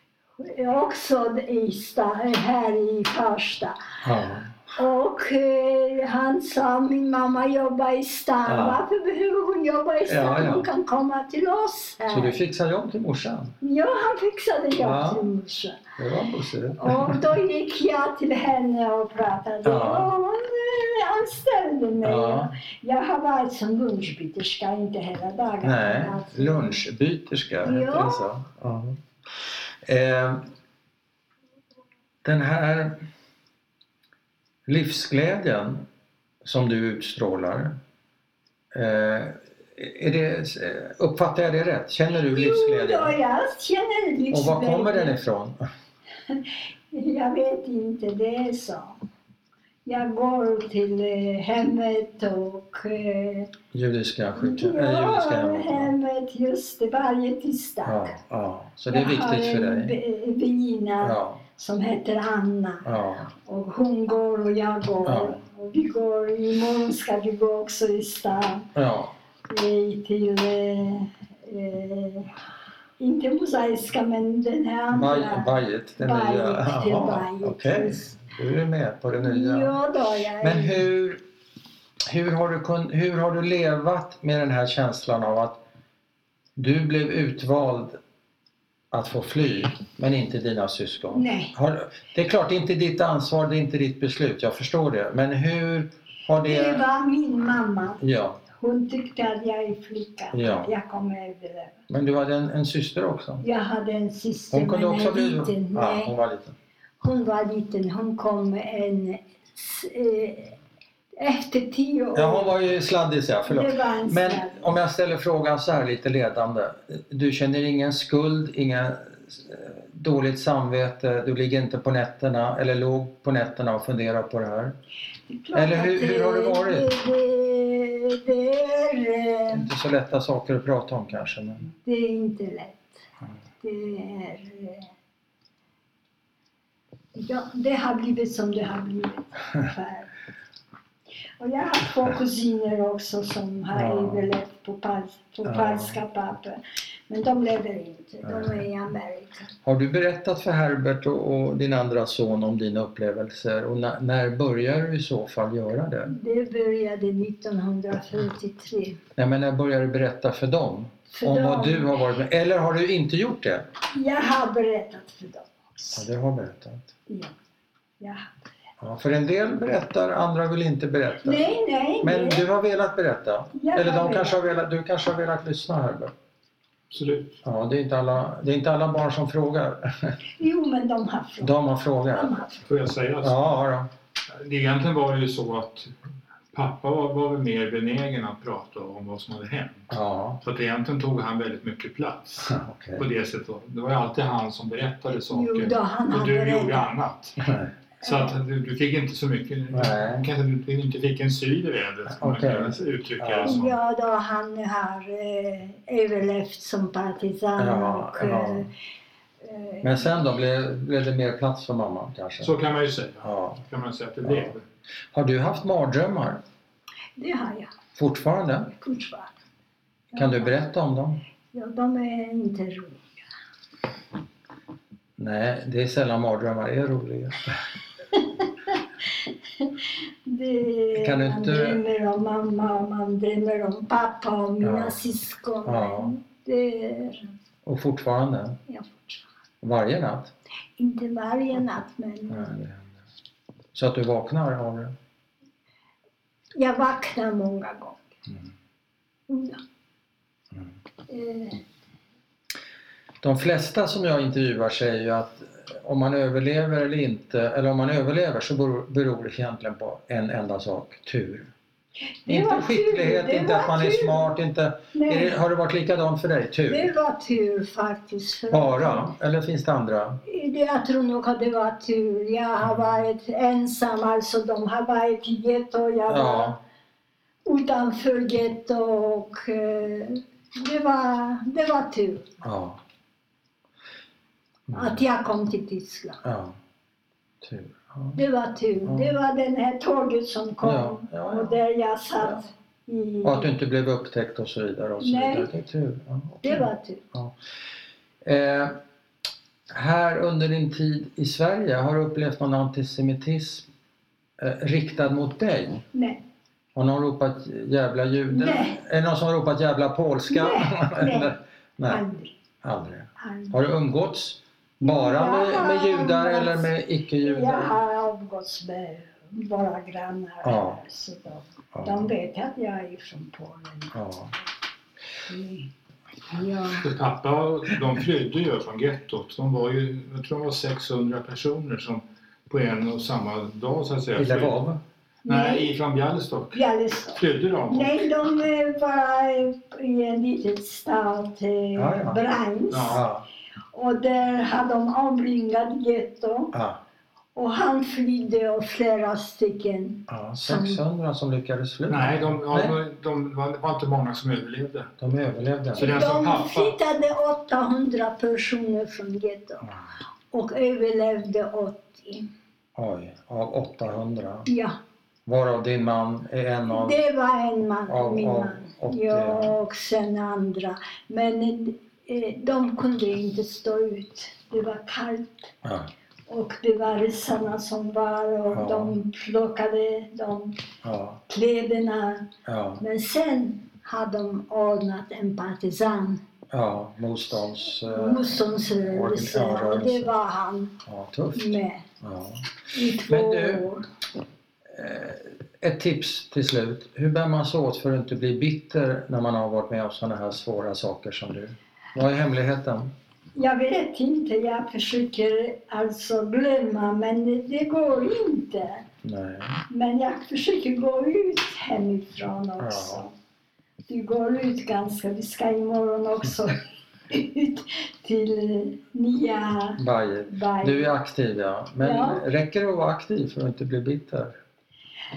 också i stan, här i Farsta. ja. Och eh, han sa, min mamma jobbar i stan, Ja. varför behöver hon jobba i stan? Ja, ja. Hon kan komma till oss Så du här. fixade jobb till morsan? Ja, han fixade jobb Ja. till morsan. Det var bussigt. Och då gick jag till henne och pratade Ja. och hon eh, anställde mig. Ja. Jag har varit som lunchbiterska, inte hela dagen. Nej, Alltså, lunchbyterska heter Ja. det så. Ja. Eh, den här livsglädjen som du utstrålar. Eh, är det, uppfattar jag det rätt? Känner du Jo, då livsglädje? jag känner livsglädje. Och var kommer den ifrån? Jag vet inte, det är så. Jag går till eh, hemmet och... eh, Judiska sjukhuset? Ja, judiska Ja, hemmet. ja. hemmet, just det, varje tisdag. Ja, ja. Så det är viktigt för Jag har en dig? ve- väninna Ja, som heter Anna. ja, Och hon går och jag går. Ja. Och vi går, imorgon ska vi gå också i stan. ja, eh, till, eh, eh, inte mosaiska men den här Baj- andra. Bajet, det Bajet, nya. till Jaha, Bajet. okej. Du är med på det nya. Ja, då, jag, Men hur, hur, har du kun, hur har du levat med den här känslan av att du blev utvald att få fly, men inte dina syskon? Nej. Har, det är klart, det är inte ditt ansvar, det är inte ditt beslut, jag förstår det. Men hur har det... Det var min mamma. Ja, Hon tyckte att jag är flicka. Ja. Jag kommer överleva. men du hade en, en syster också? Jag hade en syster, Hon kunde men också en bli... liten. Ja, Nej, hon var liten. hon var liten. Hon kom en, s- eh, efter tio år. Ja, hon var ju sladdis, ja, förlåt. Det var en Men snabb. om jag ställer frågan så här lite ledande. Du känner ingen skuld, ingen eh, dåligt samvete, du ligger inte på nätterna eller låg på nätterna och funderar på det här? Det är klart eller hur- att hur har det varit? Det, det, det, är, eh, Inte så lätta saker att prata om kanske. Men... det är inte lätt. Det är... eh, Ja, det har blivit som det har blivit. ungefär. Och jag har två kusiner också som har Ja. överlevt på, pals, på Ja. falska papper. Men de lever inte, de är Nej. i Amerika. Har du berättat för Herbert och, och din andra son om dina upplevelser och när, när börjar du i så fall göra det? Det började 1943. Nej, men när börjar du berätta för dem? För om dem, vad du har varit med Eller har du inte gjort det? Jag har berättat för dem också. Ja, du har berättat. Ja. Ja. Ja, för en del berättar, andra vill inte berätta. Nej, nej, Men nej. du har velat berätta? Jag Eller har de velat. kanske har velat, du kanske har velat lyssna Herbert? Absolut. Ja, det är inte alla, det är inte alla barn som frågar. Jo, men de har frågat. De har De frågat. har frågat. Får jag säga? så? Ja, ja. Det egentligen var det ju så att pappa var, var väl mer benägen att prata om vad som hade hänt. ja. Så att egentligen tog han väldigt mycket plats. Okej. På det sättet. Det var ju alltid han som berättade saker. Jo, då, han och har du gjorde berättat. annat. Så att du, du fick inte så mycket, Nej. kanske du inte fick en syl i vädret som Okej. man kan uttrycka Ja. det som. Ja, då han har eh, överlevt som partisan Ja, och... ja. Eh, eh, Men sen då, blev, blev det mer plats för mamma kanske? Så kan man ju säga. Ja. Kan man säga att det Ja. blev. Har du haft mardrömmar det har jag fortfarande? fortfarande. Kan du Ja. berätta om dem? Ja, de är inte roliga. Nej, det är sällan mardrömmar är roliga. Det, Kan du man inte- drömmer om mamma och man drömmer om pappa och mina Ja. syskon. Ja. Det är Och fortfarande? jag fortfarande. Varje natt? Inte varje natt, men Nej, det händer. Så att du vaknar av det? jag vaknar många gånger. Mm. Ja. Mm. Eh, De flesta som jag intervjuar säger ju att om man överlever eller inte, eller om man överlever så beror, beror det egentligen på en enda sak, tur. Det var inte tur, skicklighet, det inte att var man är tur. smart, inte... nej. Är det, har det varit likadant för dig? Tur? Det var tur faktiskt. För Bara? Eller finns det andra? Jag tror nog att det var tur. Jag Mm. har varit ensam, alltså de har varit i getto. Jag var Ja. utanför getto och eh, det var, det var tur Ja. Mm. att jag kom till Tyskland. ja. Tur. Ja. Det var tur. Ja. Det var den här tåget som kom Ja, ja, ja. och där jag satt. I, Och att du inte blev upptäckt och så vidare. Och så Nej. vidare. Det är tur. Ja, okej. Det var tur. Eh, här under din tid i Sverige, har du upplevt någon antisemitism eh, riktad mot dig? Nej. Har någon ropat jävla jude? Nej. Är det någon som har ropat jävla polska? Nej, nej. Eller- Nej, Aldrig. aldrig. aldrig. Har du umgåtts bara Jag med, med har judar umgåtts. eller med Jag icke-judar? har umgåtts med våra grannar. Ja. här, Så de, de Ja. vet att jag är från Polen. Ja. Mm. Ja. För Pappa, de flydde ju från gettot. De var ju, jag tror de var 600 personer som på en och samma dag så att säga. I flydde. Lvov? Nej, ifrån Bialystok. Bialystok. Flydde de? Nej, de eh, var i en liten stad, eh, Ja, ja. Brans. Ja. Ja. Och där har de omringat getto. Ja. Och han flydde och flera stycken. Ja, 600 som lyckades fly. Nej, de, ja, Nej, de, de var, det var inte många som överlevde. de överlevde. Så det är alltså pappa? De flyttade 800 personer från gettot och överlevde 80. Oj, av 800. Ja, Varav din man är en av... det var en man, av- min av man. 80, ja. Ja, och sen andra. Men eh, de kunde inte stå ut. Det var kallt. Ja, Och det var ryssarna som var och Ja. de plockade de ja, kläderna. ja, Men sen har de ordnat en partisan, ja. Motstånds... eh, motståndsrörelse, organ- ja, och det rörelse. var han Ja, tufft. med Ja. i två Men du- år. Eh, Ett tips till slut. Hur bär man sig åt för att inte bli bitter när man har varit med om sådana här svåra saker som du? Vad är hemligheten? Jag vet inte, jag försöker alltså glömma men det- det går inte. Nej. Men jag försöker gå ut hemifrån också. Ja. Vi går ut ganska, vi ska imorgon också ut till eh, nya Bajer. Bye. Du är aktiv ja. Men Ja. räcker det att vara aktiv för att inte bli bitter?